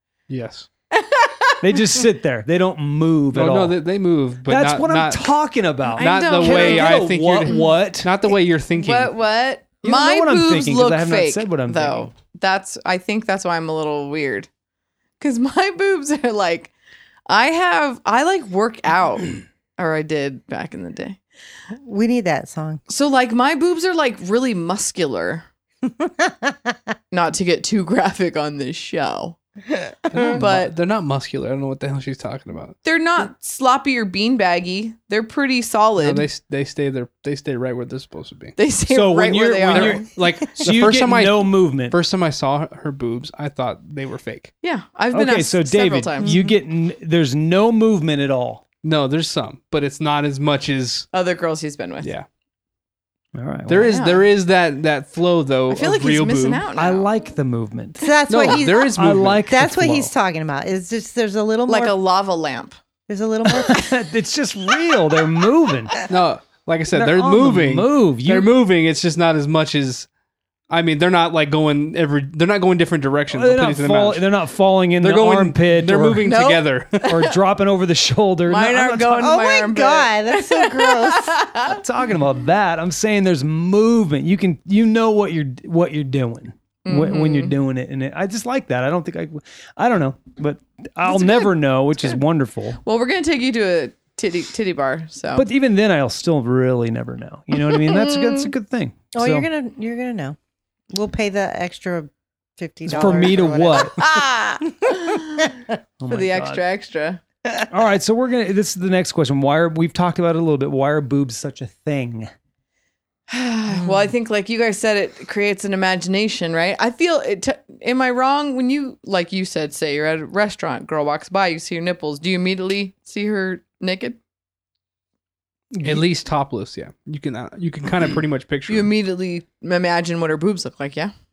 Yes. They just sit there. They don't move No, at no. all. They, they move, but that's not, what not, I'm talking about. I Not don't the know. way Can I I get a think what- you're. what? Not the way you're thinking. What? What? You don't know My what I'm boobs thinking 'cause I look have not fake. said what I'm though thinking. that's I think that's why I'm a little weird because my boobs are like I have I like work out or I did back in the day. We need that song. So like my boobs are like really muscular. Not to get too graphic on this show. They're not But- mu- they're not muscular. I don't know what the hell she's talking about. They're not sloppy or beanbaggy. They're pretty solid. No, they s- they stay there. They stay right where they're supposed to be. they stay So right when you're where they when are. you're like so The you first get time I- no movement. First time I saw her, her boobs, I thought they were fake. yeah, I've been okay, asked so several David, times. you get n- there's no movement at all. No, there's some, but it's not as much as Other girls he's been with. yeah. All right. There well, is Oh, Yeah. there is that that flow though. I feel of like he's real missing boob. out. Now. I like the movement. So that's No, what he's there is I movement. like the that's what flow. he's talking about. It's just there's a little like more a lava lamp. there's a little more it's just real. They're moving. no. Like I said, They're they're, on the moving. move. they're You- moving. It's just not as much as. I mean, they're not like going every. They're not going different directions. They're I'll put not, it to the fall, match. they're not falling in They're the going. armpit. they're or, moving Nope. together. or dropping over the shoulder. I'm Mine not aren't going talking- Oh my my armpit. god, that's so gross. I'm not talking about that. I'm saying there's movement. You can you know what you're what you're doing when, when you're doing it, and it, I just like that. I don't think I I don't know, but I'll never know, which is wonderful. Well, we're gonna take you to a titty titty bar. So But even then, I'll still really never know. You know what I mean? That's a good, that's a good thing. oh, So, you're gonna you're gonna know. We'll pay the extra fifty dollars for me to what? ah, Oh my for the God. extra extra. All right, so we're gonna. This is the next question. Why are we've talked about it a little bit? Why are boobs such a thing? well, I think like you guys said, it creates an imagination, right? I feel it. T- am I wrong when you like you said, say you're at a restaurant, girl walks by, you see her nipples, do you immediately see her naked? At least topless. Yeah, you can. Uh, you can kind of pretty much picture. You them. immediately imagine what her boobs look like, yeah?